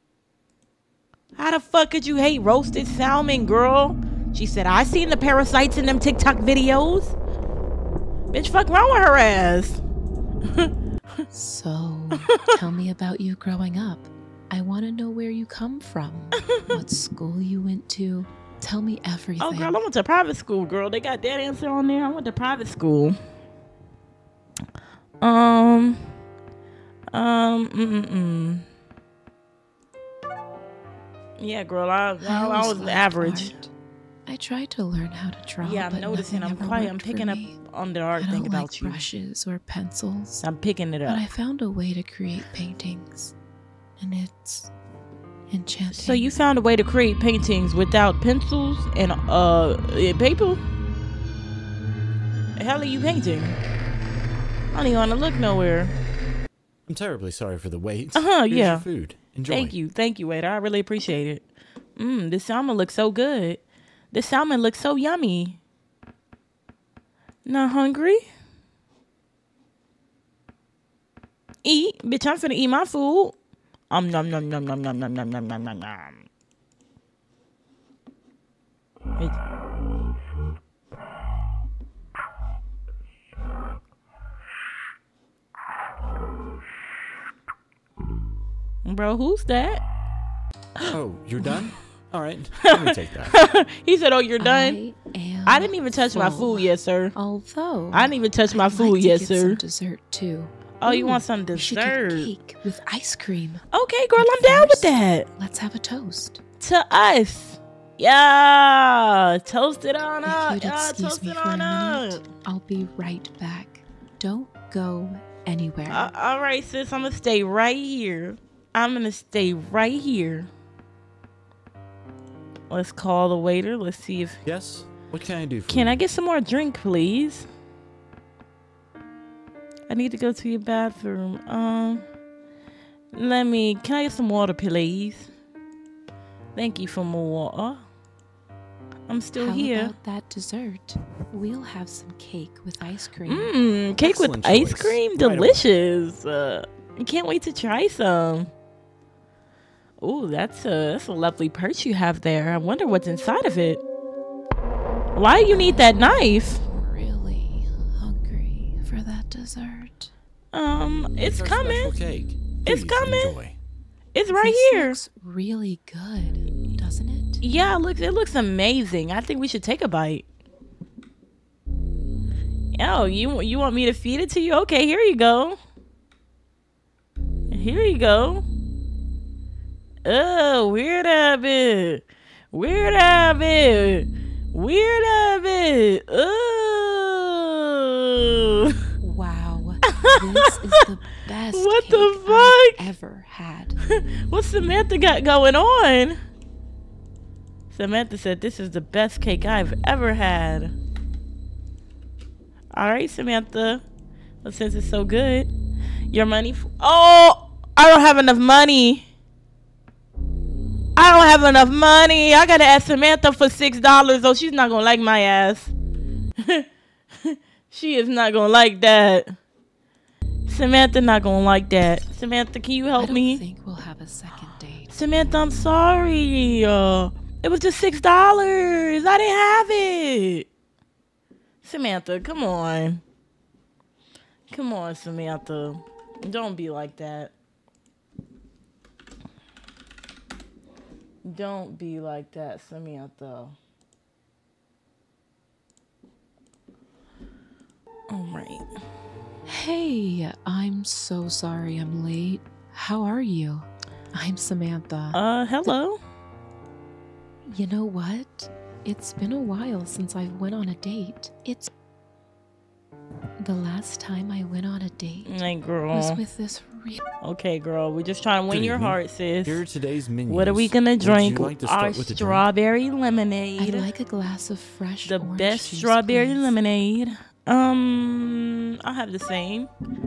How the fuck could you hate roasted salmon, girl? She said, I seen the parasites in them TikTok videos. Bitch, fuck wrong with her ass. So, tell me about you growing up. I want to know where you come from, what school you went to. Tell me everything. Oh, girl, I went to private school, girl. They got that answer on there. I went to private school. Um, um, mm, mm, mm. Yeah, girl, I, I, I was average. art. I tried to learn how to draw. Yeah, I'm but noticing. I'm ever quite. I'm picking up on the art thing about like you. brushes or pencils. I'm picking it up. But. I found a way to create paintings, and it's enchanting. So you found a way to create paintings without pencils and uh eh, paper? The hell are you painting? I don't even want to look nowhere. I'm terribly sorry for the wait. Uh-huh, Here's yeah. Your food. Enjoy. Thank you, thank you, Wade. I really appreciate it. Mmm, this salmon looks so good. This salmon looks so yummy. Not hungry? Eat, bitch. I'm finna eat my food. Um, nom nom nom nom nom nom nom nom nom nom nom. Bro, who's that? Oh, you're done? All right. Let me take that. he said, "Oh, you're done." I. I didn't even touch my food yet, sir. Although I didn't even touch my I'd food like to yet, get sir. Some dessert too. Oh, you want some we should get dessert? cake with ice cream. Okay, girl, But I'm down with that. Let's have a toast. To us, yeah. Toast it on up. if you'd Yeah, excuse toast me it for a on minute, up. I'll be right back. Don't go anywhere. Uh, all right, sis. I'm gonna stay right here. I'm gonna stay right here. Let's call the waiter. Let's see if Yes? What can I do for Can you? I get some more drink, please? I need to go to your bathroom. Um, let me. Can I get some water, please? Thank you for more water. I'm still How here. about that dessert? We'll have some cake with ice cream. Mmm, cake with Excellent ice choice. cream, Right delicious. Uh, I can't wait to try some. Ooh, that's a that's a lovely purse you have there. I wonder what's inside of it. Why do you need that knife? Really hungry for that dessert. Um, it's Our coming. cake. It's Please coming. Enjoy. It's right This here. looks really good, doesn't it? Yeah, look, it looks amazing. I think we should take a bite. Oh, you you want me to feed it to you? Okay, here you go. Here you go. Oh, weird habit. Weird habit. Weird habit. Oh. Wow, this is the best What the cake I've ever had. What's Samantha got going on? Samantha said this is the best cake I've ever had. All right, Samantha. Well, since it's so good, your money. F- oh, I don't have enough money. I don't have enough money. I gotta ask Samantha for six dollars. Oh, she's not gonna like my ass. she is not gonna like that. Samantha not gonna like that. Samantha, can you help I help don't me? think we'll have a second date. Samantha, I'm sorry. Uh, it was just six dollars. I didn't have it. Samantha, come on. Come on, Samantha. Don't be like that. Don't be like that, Samantha. All right. Hey, I'm so sorry I'm late. How are you? I'm Samantha. Uh, hello. you know what? It's been a while since I went on a date. It's the last time I went on a date Hey, was with this Okay, girl. We're just trying to win Good your evening. heart, sis. Here are today's menus. What are we gonna Would you drink? like to Our start with a drink? strawberry I lemonade. like a glass of fresh the best juice, strawberry please. lemonade. Um, I'll have the same.